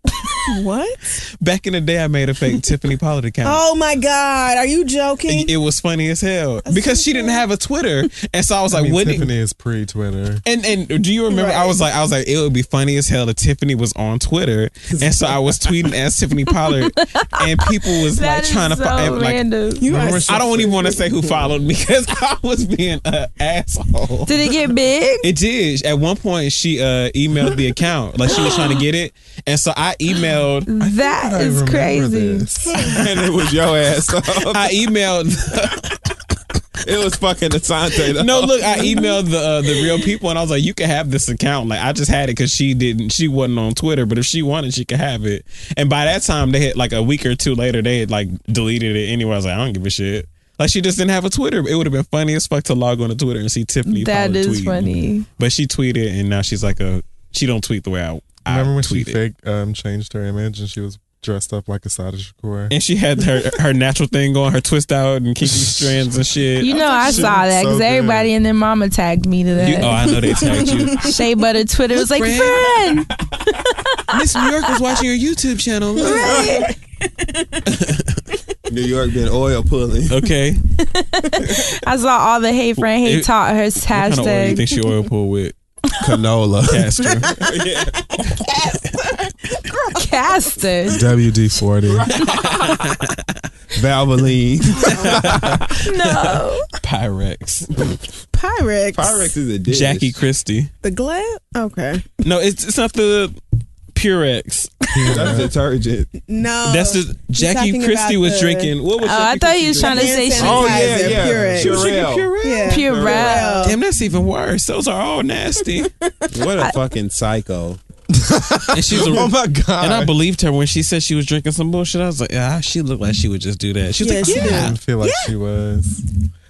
what? Back in the day, I made a fake Tiffany Pollard account. Oh my God. Are you joking? It was funny as hell because she didn't have a Twitter, and so I was like, mean, "Wouldn't?" Tiffany is pre-Twitter. And and do you remember? I was like, I was like, it would be funny as hell if Tiffany was on Twitter, and so I was tweeting as Tiffany Pollard, and people was That like is trying to so find like. random. You are remember- I don't so even want to say who followed because I was being an asshole. Did it get big? It did. At one point, she uh, emailed the account like she was trying to get it, and so I emailed. That is crazy. and it was your ass. I emailed. it was fucking Asante. though. No, look, I emailed the uh, the real people and I was like, you can have this account. Like, I just had it because she didn't, she wasn't on Twitter, but if she wanted, she could have it. And by that time, they had like a week or two later, they had like deleted it anyway. I was like, I don't give a shit. Like, she just didn't have a Twitter. It would have been funny as fuck to log on to Twitter and see Tiffany. That Pollard is tweeting. funny. But she tweeted, and now she's like a she don't tweet the way I. I Remember when she tweeted. fake um, changed her image and she was dressed up like a Asada Shakur? And she had her her natural thing going, her twist out and kinky strands and shit. You know, I saw that because everybody and their mama tagged me to that. You- oh, I know they tagged you. Shea Butter Twitter was like, Friend. friend. Miss New York is watching your YouTube channel. New York been oil pulling. Okay. I saw all the hate friend hate It- taught her What kind of oil you hashtag. think she oil pool with? Canola. Castor. Caster. WD forty. Valvoline. No. Pyrex. Pyrex. is a Jackie Christie. The glad? Okay. No, it's it's not the Purex. That's detergent. No. That's the You're Jackie talking Christie about was the- drinking. What was? Oh, I Jackie thought you Christie was trying to say drinking? she Oh, yeah, yeah. Purex. She was drinking Purell. Yeah. Purell. Purell. Damn, that's even worse. Those are all nasty. What a fucking psycho. And she's a, Oh, my God. And I believed her when she said she was drinking some bullshit. I was like, yeah, she looked like she would just do that. She's Yeah, like, she yeah. I feel like she was.